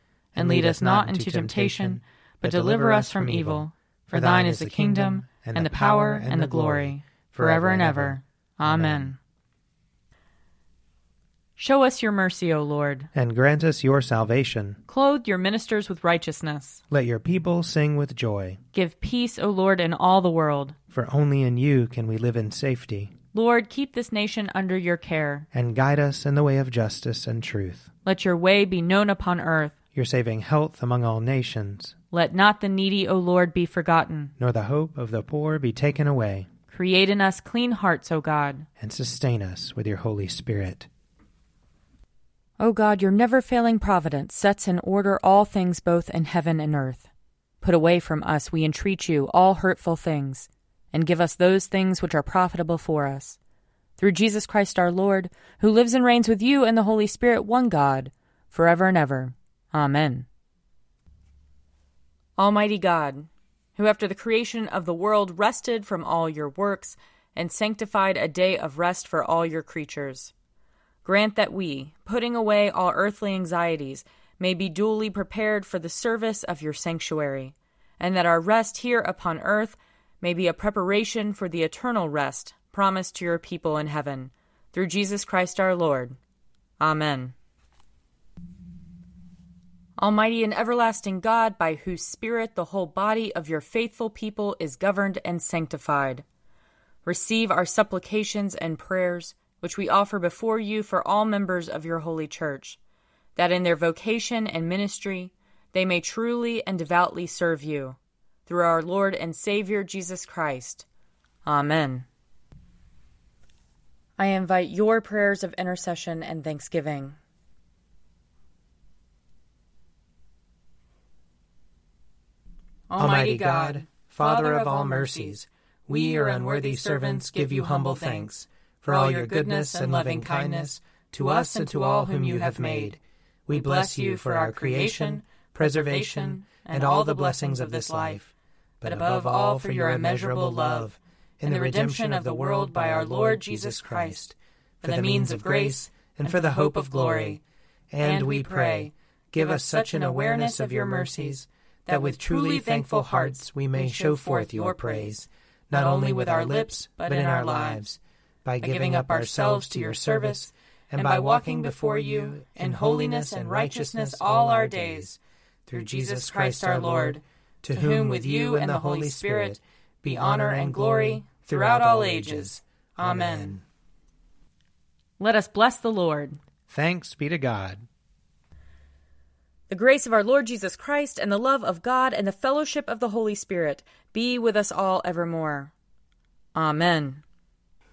And lead us not into temptation, but deliver us from evil. For thine is the kingdom, and the power, and the glory, forever and ever. Amen. Show us your mercy, O Lord. And grant us your salvation. Clothe your ministers with righteousness. Let your people sing with joy. Give peace, O Lord, in all the world. For only in you can we live in safety. Lord, keep this nation under your care. And guide us in the way of justice and truth. Let your way be known upon earth. Your saving health among all nations. Let not the needy, O Lord, be forgotten. Nor the hope of the poor be taken away. Create in us clean hearts, O God. And sustain us with your Holy Spirit. O God, your never failing providence sets in order all things both in heaven and earth. Put away from us, we entreat you, all hurtful things, and give us those things which are profitable for us. Through Jesus Christ our Lord, who lives and reigns with you and the Holy Spirit, one God, forever and ever. Amen. Almighty God, who after the creation of the world rested from all your works and sanctified a day of rest for all your creatures Grant that we, putting away all earthly anxieties, may be duly prepared for the service of your sanctuary, and that our rest here upon earth may be a preparation for the eternal rest promised to your people in heaven. Through Jesus Christ our Lord. Amen. Almighty and everlasting God, by whose Spirit the whole body of your faithful people is governed and sanctified, receive our supplications and prayers which we offer before you for all members of your holy church, that in their vocation and ministry they may truly and devoutly serve you. Through our Lord and Savior Jesus Christ. Amen. I invite your prayers of intercession and thanksgiving. Almighty God, Father of all mercies, we, your unworthy servants, give you humble thanks for all your goodness and loving kindness to us and to all whom you have made. We bless you for our creation, preservation, and all the blessings of this life, but above all for your immeasurable love in the redemption of the world by our Lord Jesus Christ, for the means of grace and for the hope of glory. And we pray, give us such an awareness of your mercies that with truly thankful hearts we may show forth your praise, not only with our lips, but in our lives by giving up ourselves to your service, and by walking before you in holiness and righteousness all our days, through Jesus Christ our Lord, to whom with you and the Holy Spirit be honor and glory throughout all ages. Amen. Let us bless the Lord. Thanks be to God. The grace of our Lord Jesus Christ and the love of God and the fellowship of the Holy Spirit be with us all evermore. Amen.